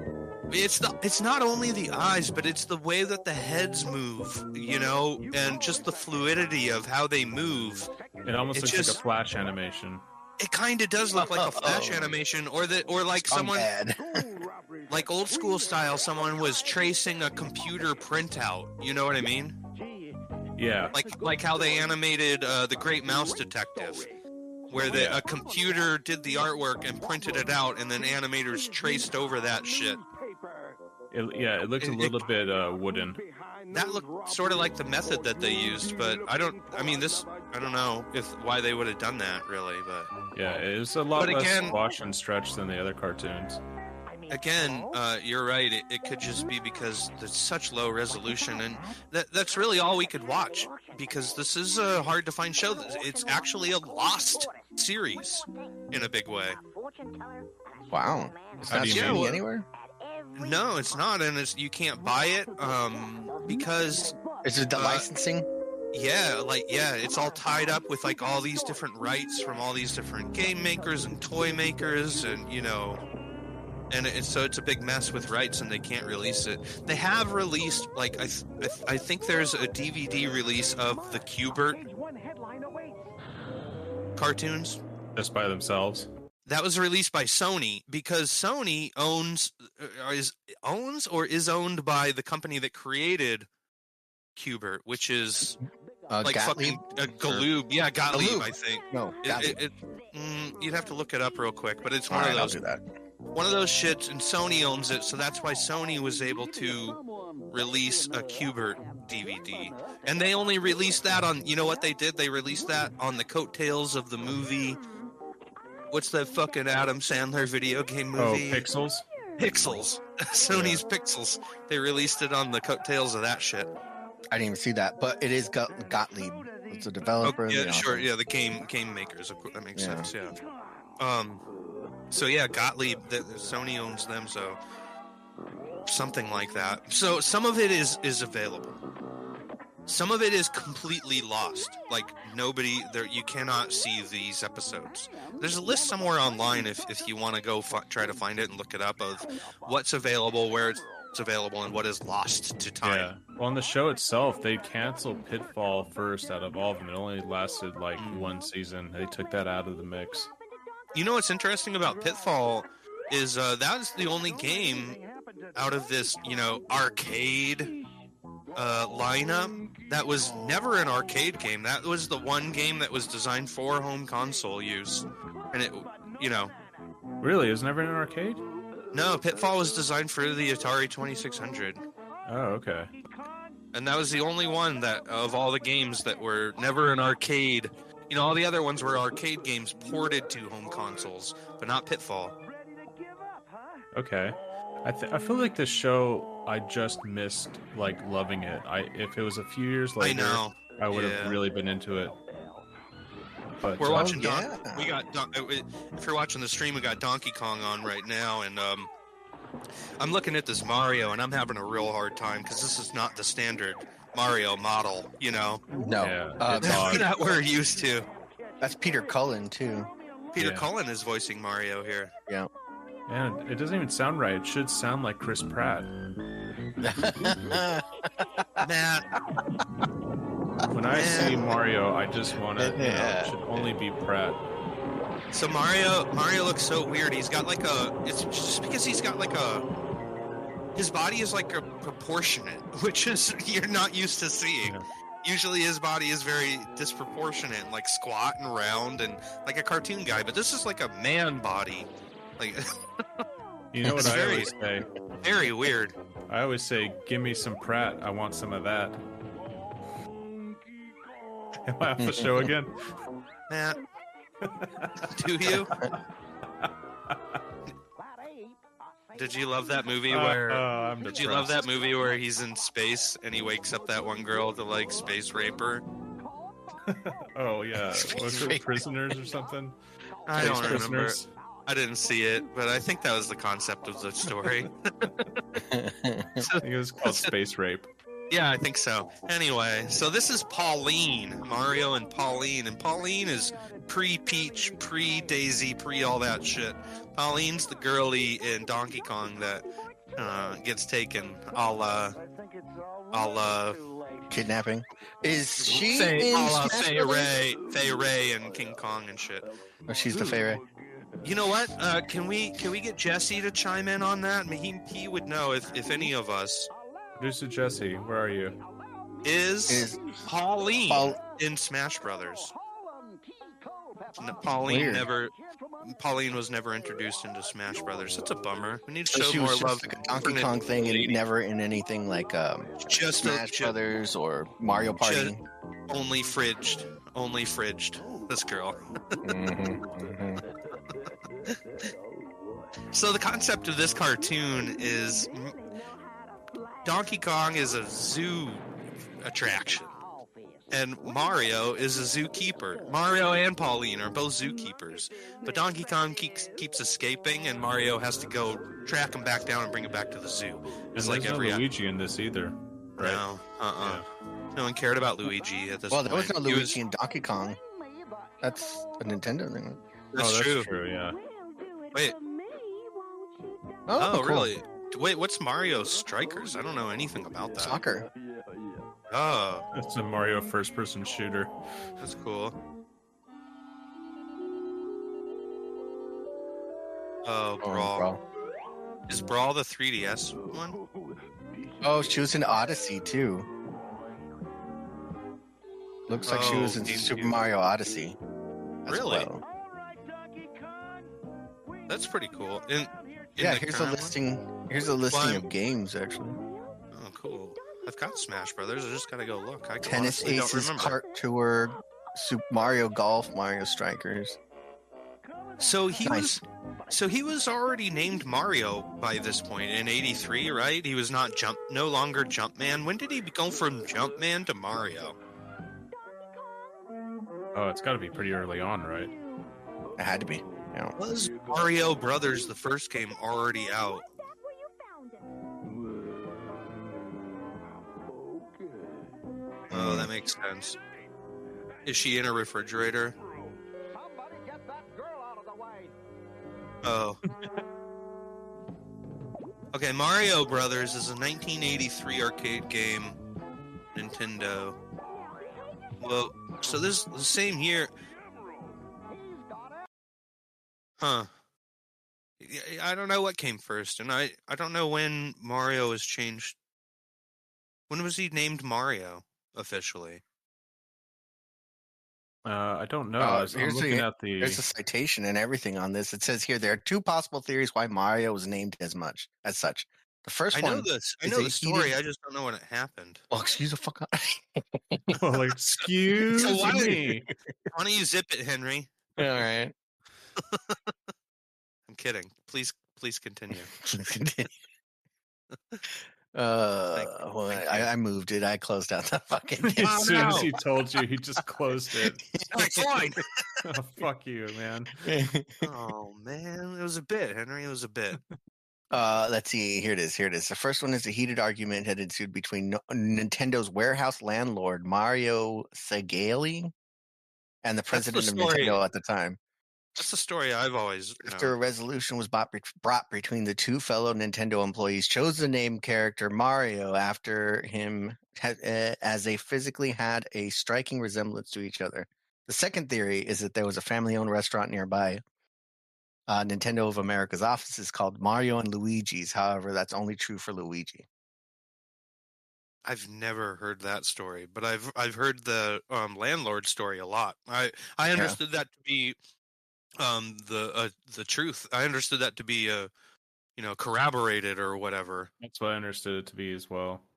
It's the it's not only the eyes, but it's the way that the heads move, you know, and just the fluidity of how they move. It almost It looks like just- a flash animation. It kind of does look like a flash Oh. animation, or that or like Song someone ad. like old school style. Someone was tracing a computer printout. You know what I mean? Yeah, Like like how they animated uh, the Great Mouse Detective. Where the, a computer did the artwork and printed it out, and then animators traced over that shit. it, yeah, it looked a It- it- little bit uh, wooden. That looked sort of like the method that they used, but I don't. I mean, this. I don't know if why they would have done that, really. But Yeah, it was a lot But less again- squash and stretch than the other cartoons. again, uh, you're right. It, it could just be because it's such low resolution, and that that's really all we could watch because this is a hard to find show. It's actually a lost series in a big way. Wow. It's How not do you streaming mean? anywhere. No, it's not, and it's you can't buy it um, because Is it the Uh, licensing? Yeah, like yeah, it's all tied up with like all these different rights from all these different game makers and toy makers and you know and it, so it's a big mess with rights and they can't release it. They have released like I th- I, th- I think there's a DVD release of the Cubert cartoons. Just by themselves. That was released by Sony because Sony owns uh, is owns or is owned by the company that created Cubert, which is Uh, like Gottlieb? fucking uh, Galoob. Yeah, Gottlieb, Galoob. I think. No. It, Gottlieb. it, it, mm, you'd have to look it up real quick, but it's All one right, of I'll those do that. one of those shits, and Sony owns it, so that's why Sony was able to release a Cubert DVD, and they only released that on. You know what they did? They released that on the coattails of the movie. What's that fucking Adam Sandler video game Oh, movie? pixels. Pixels. Sony's Pixels. They released it on the coattails of that shit. I didn't even see that, but it is Go- Gottlieb. It's a developer. Okay, you Oh, yeah, know. sure. Yeah, the game game makers. Of course, that makes Yeah. sense. Yeah. Um. So yeah, Gottlieb. The, the Sony owns them, so something like that. So some of it is is available. Some of it is completely lost. Like nobody there. You cannot see these episodes. There's a list somewhere online if if you want to go fi- try to find it and look it up of what's available, where it's it's available, and what is lost to time. Yeah. Well, on the show itself, they canceled Pitfall first out of all of them. It only lasted like Mm. one season. They took that out of the mix. You know what's interesting about Pitfall is uh, that's the only game out of this, you know, arcade uh, lineup that was never an arcade game. That was the one game that was designed for home console use, and it, you know, Really? It was never in an arcade? no, Pitfall was designed for the Atari Twenty Six Hundred, Oh, okay. and that was the only one that of all the games that were never an arcade. You know, all the other ones were arcade games ported to home consoles, but not Pitfall. Okay. I, th- I feel like this show I just missed like loving it. I if it was a few years I later, know. I would Yeah. have really been into it. But We're uh, watching Don- Oh, yeah. We got Don- uh, we- if you're watching the stream, we got Donkey Kong on right now, and um, I'm looking at this Mario, and I'm having a real hard time because this is not the standard Mario model. You know, No, Yeah, uh, it's hard. that we're used to. that's Peter Cullen too. Peter Yeah. Cullen is voicing Mario here. and it doesn't even sound right. It should sound like Chris Pratt. Matt, When I see Mario, I just want to. Yeah. it should only be Pratt. so Mario, Mario looks so weird. He's got like a. It's just because he's got like a. His body is like a proportionate, which is you're not used to seeing. Yeah. Usually his body is very disproportionate, like squat and round and like a cartoon guy. But this is like a man body, like You know what It's I very- always say? very weird. I always say, "Give me some Pratt. I want some of that." Am I off the show again? Matt, do you? Did you love that movie where? Uh, uh, I'm Did you love depressed. that movie where he's in space and he wakes up that one girl to like space rape her? Oh yeah, was it prisoners or something? I Space don't remember. Prisoners? I didn't see it, but I think that was the concept of the story. I think it was called space rape. yeah, I think so. Anyway, so this is Pauline, Mario and Pauline, and Pauline is pre Peach, pre Daisy, pre all that shit. Pauline's the girly in Donkey Kong that uh, gets taken. I'll uh, I'll uh, Kidnapping. Is she Fay, in a la Smash Fay Brothers? Ray, Fay Ray, and King Kong and shit. Oh, she's the Fey Ray. You know what? Uh, can we can we get Jesse to chime in on that? I mean, he he would know if if any of us Producer Jesse, where are you? is, Is Pauline Paul- in Smash Brothers. N- Pauline Weird. never. Pauline was never introduced into Smash Brothers. That's a bummer. We need to So show she more was love. just like a Donkey Kong thing and never in anything like um, Just Smash ju- Brothers or Mario Party. Ju- only fridged. Only fridged. This girl. Mm-hmm. So the concept of this cartoon is mm, Donkey Kong is a zoo attraction, and Mario is a zookeeper. Mario and Pauline are both zookeepers, but Donkey Kong keeps keeps escaping, and Mario has to go track him back down and bring him back to the zoo. It's And like there's no every Luigi in this either, right? no, uh, uh no one cared about Luigi at this Well, point. there was no He Luigi and Donkey Kong. That's a Nintendo thing. that's, oh, that's true. Yeah. Wait, oh, Oh, cool. really? Wait, what's Mario Strikers? I don't know anything about that. Soccer. Oh. It's a Mario first-person shooter. That's cool. Oh, Oh, Brawl. bro. Is Brawl the 3DS one? Oh, she was in Odyssey too. Looks like she Oh, was in GameCube. Super Mario Odyssey. as Really? well. That's pretty cool. In, in Yeah. the Here's a current one? listing. Here's a listing I'm- of games actually. Oh, cool. I've got Smash Brothers. I just gotta go look. I Tennis honestly don't Aces, remember. Kart Tour, Super Mario Golf, Mario Strikers. so he Nice. was, so he was already named Mario by this point in '83, right? He was not Jump, no longer Jumpman. When did he go from Jumpman to Mario? Oh, it's got to be pretty early on, right? It had to be. Yeah. Was Mario Brothers the first game already out? Oh, Mm. that makes sense. Is she in a refrigerator? Oh. okay, Mario Brothers is a 1983 arcade game, Nintendo. Well, so this the same year. Huh. Yeah, I don't know what came first, and I I don't know when Mario was changed. When was he named Mario officially? Uh, I don't know. Oh, I was, I'm here's the- looking at the. There's a citation and everything on this. It says here there are two possible theories why Mario was named as much as such. The first I one, know this. I is know a the story. heated- I just don't know when it happened. oh, excuse the fuck. Oh, like, excuse So why would- me. Why don't you zip it, Henry? All right. I'm kidding. Please, please continue. Uh, Thank you. well, Thank I, I moved it. I closed out that fucking. As Oh, soon as no. he told you, he just closed it. Next line. oh, fuck you, man. game. Oh man, it was a bit, Henry. It was a bit. Uh, let's see. Here it is. Here it is. The first one is a heated argument had ensued between no- Nintendo's warehouse landlord Mario Segale and the That's the president of story. Nintendo at the time. That's the story I've always. After a known. resolution was bought, brought between the two fellow Nintendo employees, chose the name character Mario after him, ha- uh, as they physically had a striking resemblance to each other. The second theory is that there was a family-owned restaurant nearby, uh, Nintendo of America's offices called Mario and Luigi's. However, that's only true for Luigi. I've never heard that story, but I've I've heard the um, landlord story a lot. I I understood that to be um, the uh, the truth. I understood that to be uh, you know corroborated or whatever. That's what I understood it to be as well.